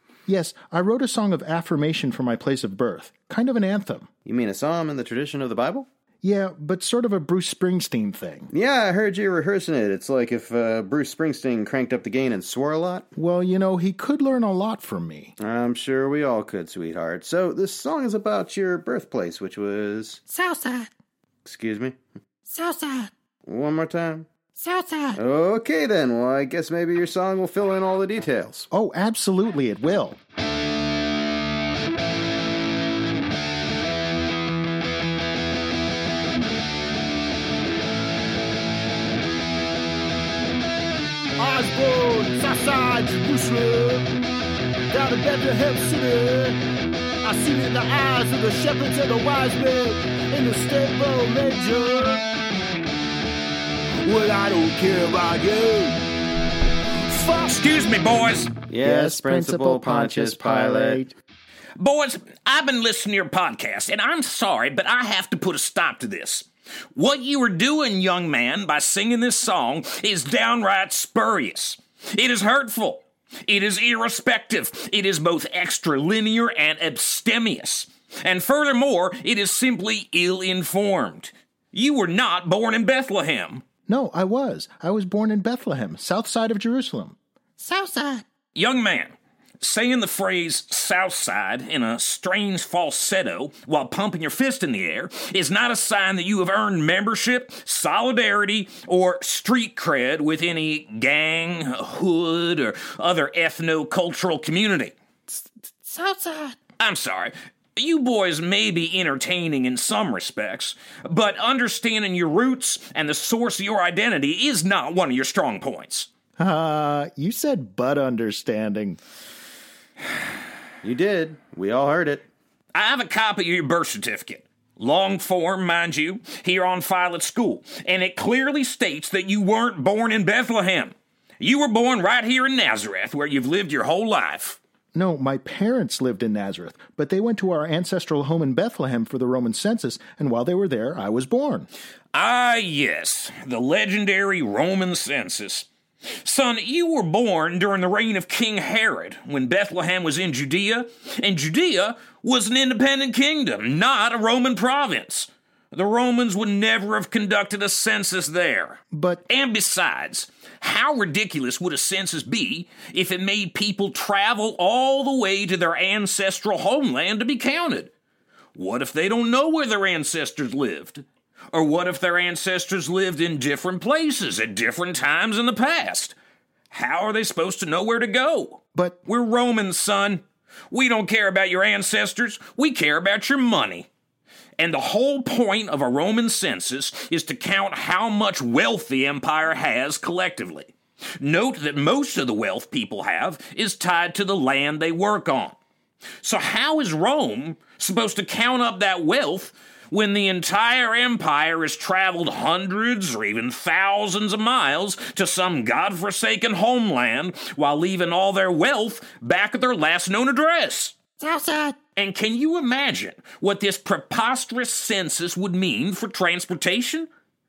Yes, I wrote a song of affirmation for my place of birth, kind of an anthem. You mean a psalm in the tradition of the Bible? Yeah, but sort of a Bruce Springsteen thing. Yeah, I heard you rehearsing it. It's like if uh, Bruce Springsteen cranked up the gain and swore a lot. Well, you know, he could learn a lot from me. I'm sure we all could, sweetheart. So this song is about your birthplace, which was. Southside, Excuse me? Southside, One more time. Southside. Okay, then. Well, I guess maybe your song will fill in all the details. Oh, absolutely, it will. Osborne, Southside, Jerusalem, down in Bethlehem City. I seen it in the eyes of the shepherds and the wise men in the stable manger. Well, I don't care about you. Fuck Excuse me, boys. Yes, Principal Pontius Pilate. Boys, I've been listening to your podcast, and I'm sorry, but I have to put a stop to this. What you are doing, young man, by singing this song is downright spurious. It is hurtful. It is irrespective. It is both extralinear and abstemious. And furthermore, it is simply ill informed. You were not born in Bethlehem. No, I was. I was born in Bethlehem, south side of Jerusalem. Southside, Young man, saying the phrase South Side in a strange falsetto while pumping your fist in the air is not a sign that you have earned membership, solidarity, or street cred with any gang, hood, or other ethno cultural community. Southside, I'm sorry. You boys may be entertaining in some respects, but understanding your roots and the source of your identity is not one of your strong points. Uh, you said but understanding. You did. We all heard it. I have a copy of your birth certificate. Long form, mind you, here on file at school, and it clearly states that you weren't born in Bethlehem. You were born right here in Nazareth, where you've lived your whole life. No, my parents lived in Nazareth, but they went to our ancestral home in Bethlehem for the Roman census, and while they were there, I was born. Ah, yes, the legendary Roman census. Son, you were born during the reign of King Herod when Bethlehem was in Judea, and Judea was an independent kingdom, not a Roman province. The Romans would never have conducted a census there. But And besides, how ridiculous would a census be if it made people travel all the way to their ancestral homeland to be counted? What if they don't know where their ancestors lived? Or what if their ancestors lived in different places at different times in the past? How are they supposed to know where to go? but We're Romans, son. We don't care about your ancestors, we care about your money. And the whole point of a Roman census is to count how much wealth the empire has collectively. Note that most of the wealth people have is tied to the land they work on. So, how is Rome supposed to count up that wealth when the entire empire has traveled hundreds or even thousands of miles to some godforsaken homeland while leaving all their wealth back at their last known address? Southside, And can you imagine what this preposterous census would mean for transportation?